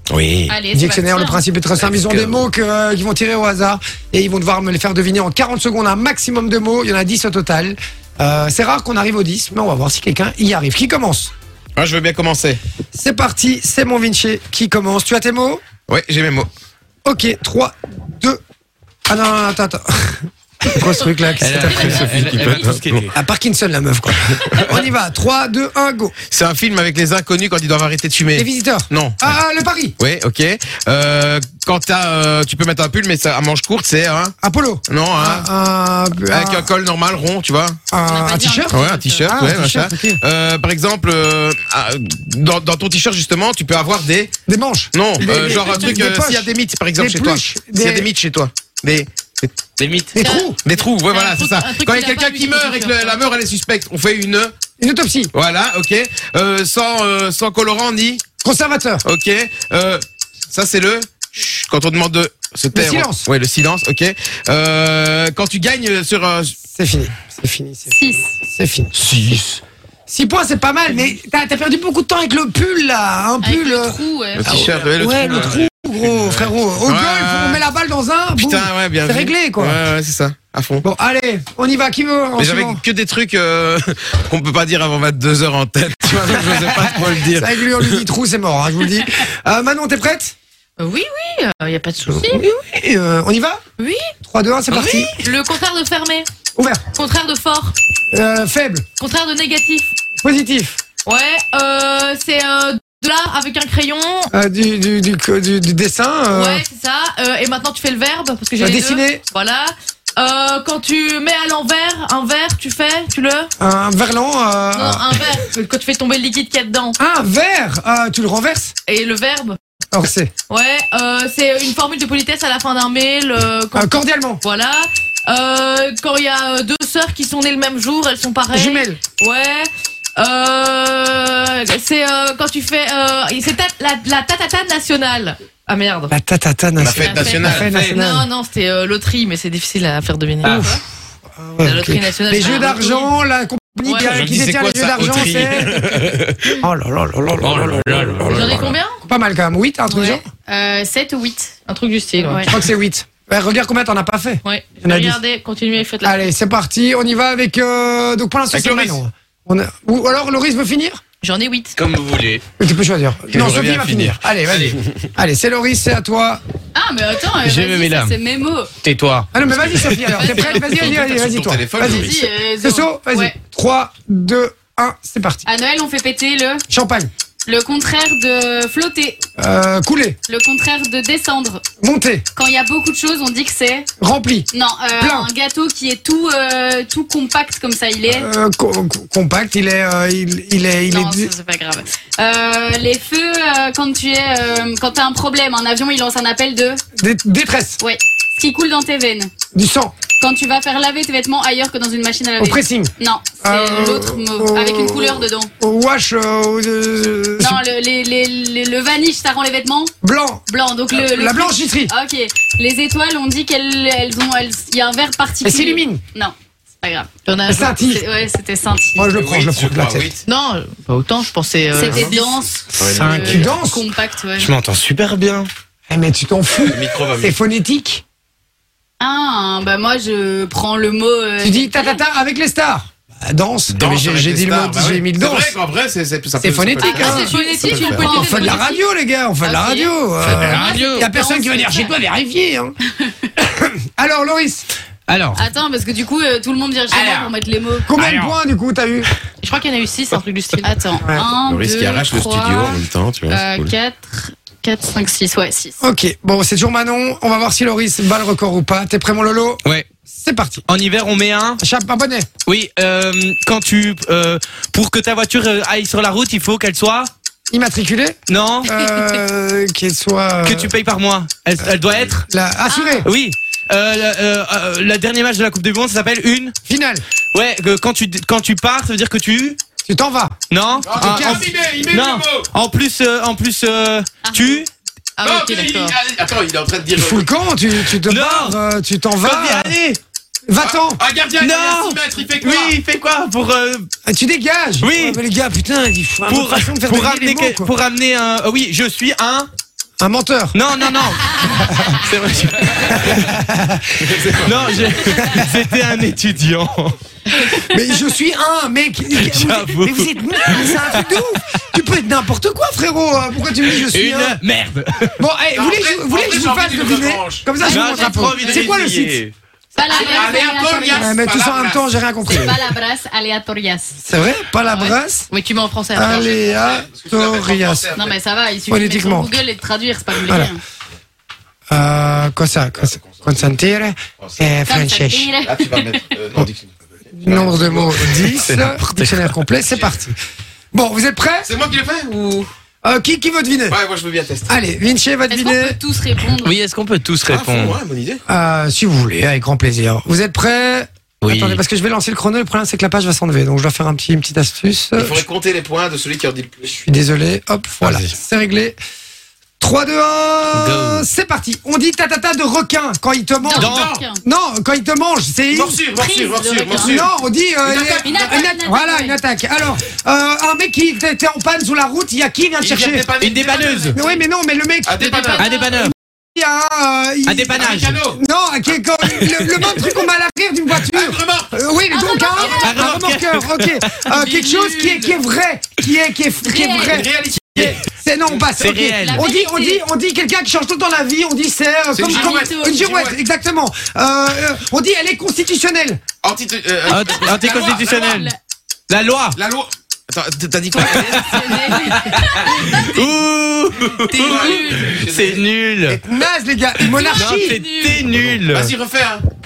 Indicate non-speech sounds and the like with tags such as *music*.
Oui. Allez, c'est Dictionnaire, parti. le principe est très simple. Ils ont Let's des go. mots que, euh, qu'ils vont tirer au hasard et ils vont devoir me les faire deviner en 40 secondes, un maximum de mots. Il y en a 10 au total. Euh, c'est rare qu'on arrive aux 10, mais on va voir si quelqu'un y arrive. Qui commence Moi, Ah, je veux bien commencer. C'est parti, c'est mon Vinci qui commence. Tu as tes mots Oui, j'ai mes mots. Ok, 3, 2. Ah non, non, non, attends, attends. C'est quoi ce truc là Qu'est-ce que t'as fait Ah, Parkinson, la *laughs* meuf, quoi. On y va. 3, 2, 1, go. C'est un film avec les inconnus quand ils doivent arrêter de Les fumer. visiteurs. Eh, Non. Ah, ah, le Paris. Oui, ok. Euh, quand t'as, euh, tu peux mettre un pull, mais ça à manche courte, c'est hein Apollo. Non, hein Ah. Un, un- Avec un col normal rond, tu vois. On ah, un- a pas un dit t-shirt. un- Ouais, un t-shirt, Ah, un ouais, t-shirt, machin. ok. Euh, par exemple, euh, ah, dans, dans ton t-shirt justement, tu peux avoir des Des manches. non, Des- euh, des- genre un des- truc. des euh, poches. S'il y a des mythes, par exemple, Des chez toi. pluches, S'il y a des- des mythes chez toi. Des Des mythes. Des trous. des trous, ouais, voilà, un c'est truc- ça. un truc Quand il qu'il y a a pas quelqu'un vu qui du meurt tout, et que tu vois. le- la meurt elle est suspecte, on fait une Une autopsie. voilà, ok, euh, sans euh, sans colorant ni Conservateur. Ok. Euh, ça, c'est le. Chut, Quand on demande de se taire. silence. Ouais, le silence, ok. Euh, quand tu gagnes sur. euh, C'est fini. C'est fini. c'est- Six. C'est fini. 6. 6 points, c'est pas mal, mais t'as t'as perdu beaucoup de temps avec le pull là. Un Avec pull. le euh, trou, Ah ouais. le t-shirt, ouais, le ouais, trou, le ouais. trou, gros, frérot. Au Ouais. golf, on met la balle dans un. boum. Putain, ouais, bien C'est vu. réglé, quoi. Ouais, ouais, c'est ça, à fond. Bon, allez, on y va. Qui veut en Mais j'avais suivant que des trucs euh, *laughs* qu'on peut pas dire avant 22 heures en tête. Tu vois, donc je sais pas trop le dire. Ça, Avec lui, on lui *laughs* dit trou, c'est mort, hein, je vous le dis. Euh, Manon, t'es prête Euh, Oui, oui, il n'y a pas de souci. Et, euh, On y va Oui. 3, 2, 1, c'est parti. Le contraire de fermé. Ouvert. Contraire de fort. Euh, faible. Contraire de négatif. Positif. Ouais, euh, c'est euh, de là avec un crayon. Euh, du, du, du, du- du dessin. euh, Ouais, c'est ça. Euh, et maintenant tu fais le verbe parce que j'ai Euh, les deux. dessiner. Voilà. Euh, quand tu mets à l'envers un verre, tu fais, tu le. Un verlan. euh, Non, un verre. *laughs* Quand tu fais tomber le liquide qu'il y a dedans. un verre. euh, tu le renverses Et le verbe. Or, c'est. Ouais, euh, c'est une formule de politesse à la fin d'un mail. euh, quand- euh, cordialement. Voilà. Euh, quand il y a euh, deux sœurs qui sont nées le même jour, elles sont pareilles. Jumelle. Ouais. Euh, c'est euh, quand tu fais. Euh, c'est ta- la, la tatata nationale. Ah merde. La tatata La nationale. fête la nationale. fête nationale. Non, non, c'était euh, loterie, mais c'est difficile à faire deviner. Ouf. Ah ouais, La ok. loterie nationale. Les c'est jeux un d'argent, la compagnie Ouais. qui- Je me qui dis, c'est détient quoi les jeux ça, d'argent, loterie *laughs* c'est. Oh là là là là là là là là là loterie. là J'en ai là. combien Pas mal quand même. hein, 8, un truc du genre. 7 ou 8. Un truc du style, ouais. Je crois que c'est 8. regarde combien t'en as pas fait. Ouais. Il y en a dix. Regardez, continuez, faites la. Allez, c'est parti. On y va avec. euh, donc pour l'instant, Avec c'est Loris. Manon. On a- Ou alors, Loris veut finir J'en ai 8. Comme vous voulez. Tu peux choisir. non, je Sophie reviens va finir. finir. Allez, vas-y. Allez, c'est Loris, c'est à toi. Ah, mais attends, euh, J'ai vas-y, mes ça, lames. c'est mes mots. Tais-toi. Ah non, mais vas-y, Sophie, alors. T'es *laughs* prête Vas-y, vas-y, vas-y, vas-y, Sur toi. ton téléphone, Vas-y. Loris. Vas-y, euh, zéro. Soso, vas-y. Ouais. 3, 2, 1, c'est parti. À Noël, on fait péter le, Champagne. le contraire de flotter, Euh, couler. le contraire de descendre. Monter. Quand il y a beaucoup de choses, on dit que c'est. Rempli. Non, euh, Plein. un gâteau qui est tout, euh, tout compact comme ça, il est. Euh, co- co- compact, il est. euh, il, il est. Il non, est... ça, c'est pas grave. Euh, les feux, euh, quand tu es, euh, quand t'as un problème, un avion, il lance un appel de. Dé- détresse. Ouais. Ce qui coule dans tes veines. Du sang. Quand tu vas faire laver tes vêtements ailleurs que dans une machine à Au laver. pressing. Non, c'est Euh, l'autre mot, euh, avec une couleur dedans. Au wash. euh, au- euh, Non, le, les, les, les- le vanish, ça rend les vêtements blanc. blancs. Donc le, le La truc- blanchisserie. Ok. Les étoiles, on dit qu'elles elles ont. elles- Il y a un verre particulier. Elle s'illumine. Non, c'est pas grave. J'en ai un Elle peu- scintille. Ah, C'est- Ouais, c'était scintille. Moi, je le prends, je le prends de la tête. Non, pas autant, je pensais. euh, C'était dix. dense. Cinq. euh, Tu danses Compact, ouais. Je m'entends super bien. Eh, mais tu t'en fous. Le micro va mieux. C'est phonétique. Ah, bah moi, je prends le mot. euh, Tu dis ta ta ta avec les stars. Bah, danse. Danse Mais j'ai avec j'ai les dit le stars, mot, bah j'ai oui. mis le C'est danse. vrai qu'en vrai, c'est ça peut- ça C'est peut- ça peut phonétique, être- hein. Ah, c'est phonétique, on faire. peut On fait de la phonétique. radio, les gars, on fait de la Ah, radio. euh, Radio. y a personne qui va venir chez toi vérifier. *laughs* hein. *coughs* Alors, Loris, Alors, Attends, parce que du coup, euh, tout le monde vient chez moi Alors. pour mettre les mots. combien de Alors. points du coup t'as eu Je crois qu'il y en a eu 6, un truc du style. Attends, Ouais. 1, Loris qui 2, arrache le studio 3, en même temps, tu euh, vois. c'est cool. 4, 4, 5, 6, ouais, 6. Ok, bon, c'est toujours Manon. On va voir si Loris bat le record ou pas. T'es prêt, mon Lolo ouais. C'est parti. En hiver, on met un. Chape, un bonnet. Oui, euh, quand tu. euh, pour que ta voiture euh, aille sur la route, il faut qu'elle soit. Immatriculé. Non *laughs* Euh, Qu'elle soit. euh, Que tu payes par mois. Elle, elle doit être. La assurée. Oui. Euh, la, euh, euh, la dernière match de la Coupe du Monde, ça s'appelle une. Finale. Ouais, que quand tu quand tu pars, ça veut dire que tu. Tu t'en vas. Non. tu Ah, casses. en, non. En plus, euh, en plus, euh, tu Ah, Non, ok, mais il- d'accord. allez, attends, il est en train de dire. Tu fous le camp, tu, tu te Non. barres, euh, tu t'en vas. Combien allez Va-t'en Ah, gardien, il est à Non. 6 mètres, il fait quoi Oui, il fait quoi pour euh, Ah, Tu dégages Oui. Ouais, mais les gars, putain, il faut un pour façon de faire pour deviner les ramener mots, que- quoi. pour ramener un ah oui, je suis un Un menteur Non, non, non. C'est vrai. je- non, je- c'était un étudiant. Mais je suis un mec Vous êtes- *laughs* J'avoue. Mais vous êtes nuls, c'est un truc de ouf Tu peux être n'importe quoi, frérot euh, Pourquoi tu me dis je suis Une un merde. Bon, allez, Non, vous voulez que je- vous voulez que en fait- en je vous fait, j'ai fasse envie d'une deviner revanche. Comme ça, je Non, vous j'ai montre pas un peu. envie de C'est quoi le site l'essayer. Palabras Aléatorias. Ouais, aléatorias. Mais tous en Palabras. même temps, j'ai rien compris. Palabras aléatorias. C'est vrai Pas la brasse Mais tu mets en français. Ah, attends. hein, Aléatorias. Non, mais ça va, il suffit de mettre Politiquement. sur Google et de traduire, c'est pas compliqué. Voilà. Euh, cosa, cosa, consentire, eh, francese. Là, tu vas mettre. euh, non, Dixon. Nombre de mots 10, dictionnaire complet, c'est parti. Bon, vous êtes prêts C'est moi qui l'ai fait ou. Euh, qui, qui veut deviner Ouais, moi je veux bien tester. Allez, Vinci va Est-ce qu'on deviner peut tous répondre Oui, est-ce qu'on peut tous Ah, faut- répondre ouais, bonne idée. euh, si vous voulez, avec grand plaisir. Vous êtes prêts Oui. Attendez, parce que je vais lancer le chrono, le problème c'est que la page va s'enlever, donc je dois faire un petit, une petite astuce. Il Je faudrait compter les points de celui qui en dit le plus. Euh, suis désolé, hop, voilà, Vas-y. c'est réglé. 3, 2, 1, Go. c'est parti. On dit tatata de requin quand il te mange. Non, Non. quelqu'un. Non, quand il te mange, c'est... Morsure, morsure, Prise, morsure, le morsure. Non, on dit. euh, Une attaque, les- une attaque, une attaque, Voilà, ouais. une attaque. Alors, euh, un mec qui était en panne sur la route, il y a qui vient te Il vient chercher dépanner- Une dépanneuse. Mais Oui, mais non, mais le mec. Un dépanneur. Un dépanneur, Il y a. euh, il- un dépannage, Un canot. Non, qui est comme le, le même truc qu'on met à l'arrière d'une Un Ah, voiture. Ah, remorque. Euh, oui, donc un, remorqueur. un remorqueur, ah, ok. Euh, quelque chose qui est, qui est vrai, qui est, qui est, qui est vrai. Une réalité. C'est non, on passe. C'est ok. réel. On dit, on dit, on dit quelqu'un qui change tout dans la vie. On dit c'est euh, C'est comme une comme- girouette. une girouette, Girouette. exactement. Euh, euh, on dit elle est constitutionnelle. Anti. euh, Ant- la loi, anticonstitutionnel. La loi. La loi. Attends, t- t'as dit quoi Ouh, T'es nul. c'est nul. Naze les gars, Une Non, monarchie. c'était nul. Vas-y, refais hein.